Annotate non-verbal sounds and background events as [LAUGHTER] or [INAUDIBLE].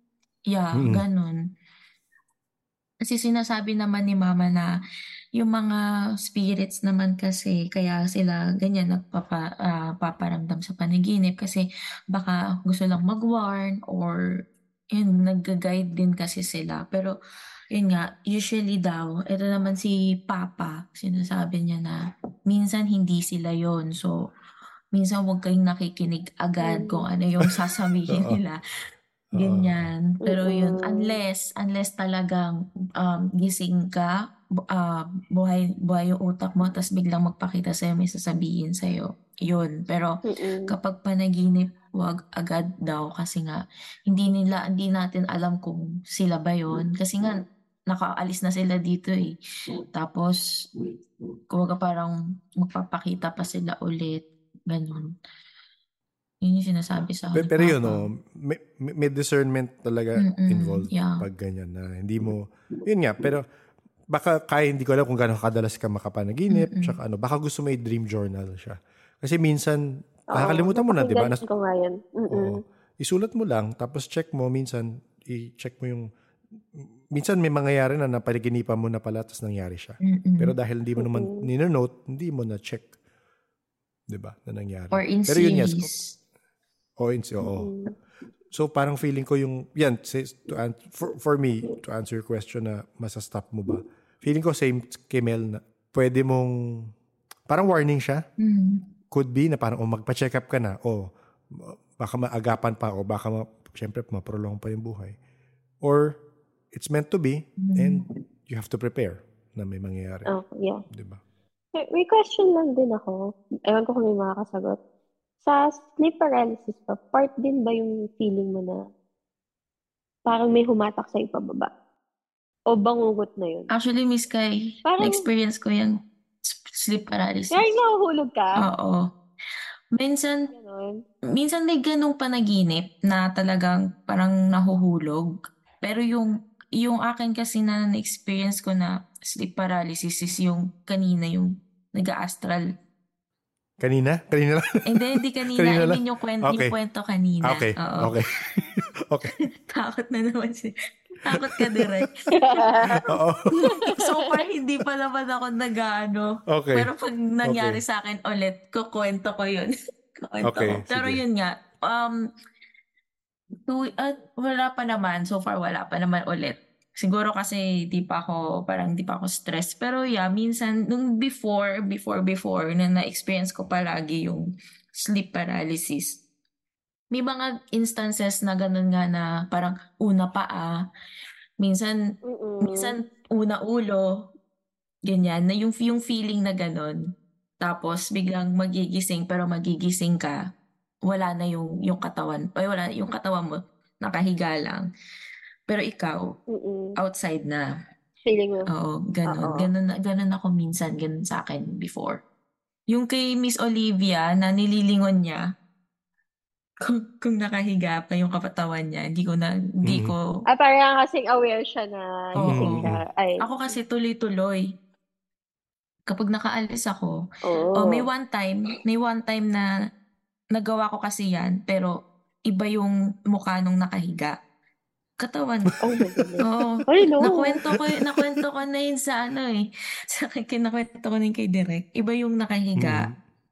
yeah, Mm. ganun. Kasi sinasabi naman ni mama na yung mga spirits naman kasi kaya sila ganyan nagpapa, ah, paparamdam sa panaginip kasi baka gusto lang mag-warn or yun, nag-guide din kasi sila. Pero yun nga, usually daw, ito naman si Papa, sinasabi niya na minsan hindi sila yon So, minsan huwag kayong nakikinig agad Mm. kung ano yung sasabihin [LAUGHS] Oo. nila. Ganyan. Pero yun, Mm-mm. unless, unless talagang um, gising ka, bu- ah, buhay, buhay yung utak mo, tapos biglang magpakita sa'yo, may sasabihin sa'yo. Yun. Pero Mm-mm. kapag panaginip, wag agad daw kasi nga hindi nila hindi natin alam kung sila ba yon kasi nga nakaalis na sila dito eh. Tapos kumbaga parang magpapakita pa sila ulit. Ganun. Yun yung sinasabi sa Pero, akin. pero yun, Papa. oh, may, may may discernment talaga Mm-mm, involved yeah. pag ganyan na hindi mo, yun nga, pero baka kaya hindi ko alam kung gaano kadalas ka makapanaginip, Mm-mm. tsaka ano, baka gusto mo i-dream journal siya. Kasi minsan, Oo, nakakalimutan mo na, di ba? Nas- ko nga yan. Oo. Isulat mo lang, tapos check mo, minsan, i-check mo yung, minsan may mangyayari na napanaginipan mo na pala, tapos nangyari siya. Mm-mm. Pero dahil hindi mo naman Mm-mm. ninonote, hindi mo na-check. Di ba? Na nangyari. Or in Pero yun, yes. Series. Oo, in- oo. Mm. So parang feeling ko yung yan to an- for, for me to answer your question na masastop mo ba. Feeling ko same kay Mel na pwede mong parang warning siya. Mm. Could be na parang oh, magpa-check up ka na. Oh, baka maagapan pa o baka ma, syempre maprolong pa yung buhay. Or it's meant to be Mm. and you have to prepare na may mangyayari. Oh, yeah. Di ba? May may question lang din ako. Ewan ko kung may makakasagot. Sa sleep paralysis pa, part din ba yung feeling mo na parang may humatak sa pababa? O bangungot na yun? Actually, Miss Kai, Parang- na-experience ko yung s- sleep paralysis. Kaya nahuhulog ka? Oo. Minsan, Ganon. minsan may ganong panaginip na talagang parang nahuhulog. Pero yung yung akin kasi na na-experience ko na sleep paralysis is yung kanina yung nag-astral. Kanina? Kanina lang? Hindi, hindi kanina. Kanina I lang? mean yung kwento, Okay. yung kwento kanina. Okay. Oo. Okay. [LAUGHS] okay. Takot na naman si... Takot ka direct. [LAUGHS] Oo. [LAUGHS] so far, hindi pa naman ako nag-ano. Okay. Pero pag nangyari sa akin ulit, kukwento ko yun. kukwento Okay, ko. Pero sige. yun nga, um, two, at wala pa naman. So far, wala pa naman ulit. Siguro kasi di pa ako, parang di pa ako stress. Pero yeah, minsan, nung before, before, before, na na-experience ko palagi yung sleep paralysis. May mga instances na ganun nga na parang una pa ah. Minsan, Mm-mm. minsan una ulo, ganyan, na yung, yung feeling na ganun. Tapos biglang magigising pero magigising ka, wala na yung, yung katawan, ay wala, yung katawan mo, nakahiga lang. Pero ikaw, Mm-mm. outside na. Feeling mo. Oo, ganun. Oo. Ganun, na- ganun ako minsan, ganun sa akin before. Yung kay Miss Olivia na nililingon niya, [LAUGHS] kung, kung nakahiga pa yung kapatawan niya, hindi ko na, hindi Mhm. ko, Ah, parang kasing aware siya na Oo. gising siya. Ay, Ako kasi tuloy-tuloy. Kapag nakaalis ako, oh. oh, may one time, may one time na nagawa ko kasi yan, pero iba yung mukha nung nakahiga. Katawan. Oh my goodness. Oo. Ay, no. Nakwento ko, nakwento ko na yun sa ano eh. [LAUGHS] Sa akin, kinakwento ko na yun kay Direk. Iba yung nakahiga.